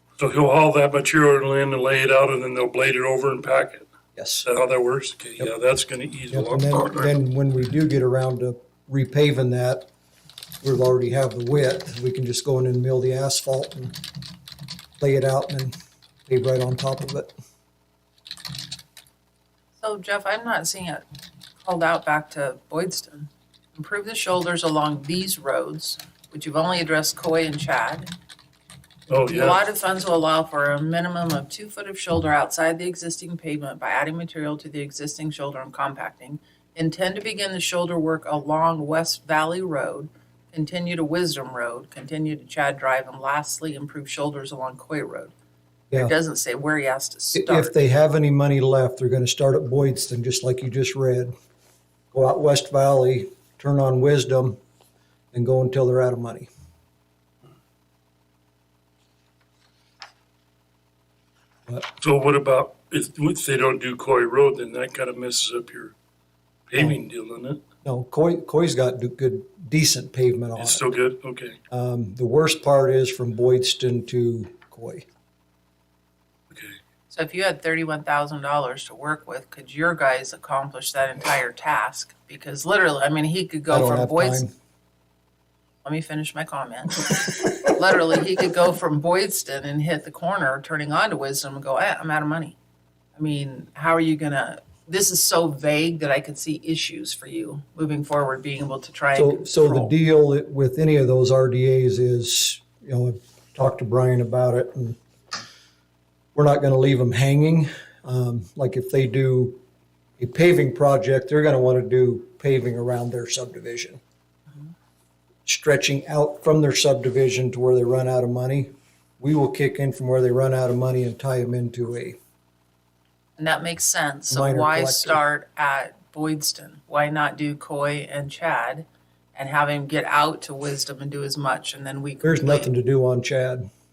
so he'll haul that material in and lay it out and then they'll blade it over and pack it. Is Yes. that how that works? Okay, yeah, that's gonna ease a Yep, lot. And then, farther. then when we do get around to repaving that, we'll already have the width, we can just go in and mill the asphalt and lay it out and then pave right on top of it. So Jeff, I'm not seeing it called out back to Boydston. Improve the shoulders along these roads, which you've only addressed Coy and Chad. Oh, The yeah, lot of funds will allow for a minimum of two foot of shoulder outside the existing pavement by adding material to the existing shoulder and compacting. Intend to begin the shoulder work along West Valley Road, continue to Wisdom Road, continue to Chad Drive, and lastly, improve shoulders along Coy Road. Yeah. It doesn't say where he has to I- start. If they have any money left, they're gonna start at Boydston, just like you just read. Go out West Valley, turn on Wisdom, and go until they're out of money. so what about, if, if they don't do Coy Road, then that kinda messes up your paving deal, doesn't it? No, Coy, Coy's got d- good, decent pavement on It's it. still good, okay, Um, the worst part is from Boydston to Coy. okay. So if you had thirty-one thousand dollars to work with, could your guys accomplish that entire task? Because literally, I mean, he could I go don't from have Boydston. time. let me finish my comment. Literally, he could go from Boydston and hit the corner, turning onto Wisdom, and go, eh, I'm out of money. I mean, how are you gonna? This is so vague that I could see issues for you moving forward, being able to try So, and so the control. deal with any of those RDAs is, you know, I've talked to Brian about it and we're not gonna leave them hanging. Um, like if they do a paving project, they're gonna wanna do paving around their subdivision. Stretching out from their subdivision to where they run out of money. We will kick in from where they run out of money and tie them into a, and that makes sense. So Minor why collector. start at Boydston? Why not do Coy and Chad, and have him get out to Wisdom and do as much, and then we there's complain? nothing to do on Chad.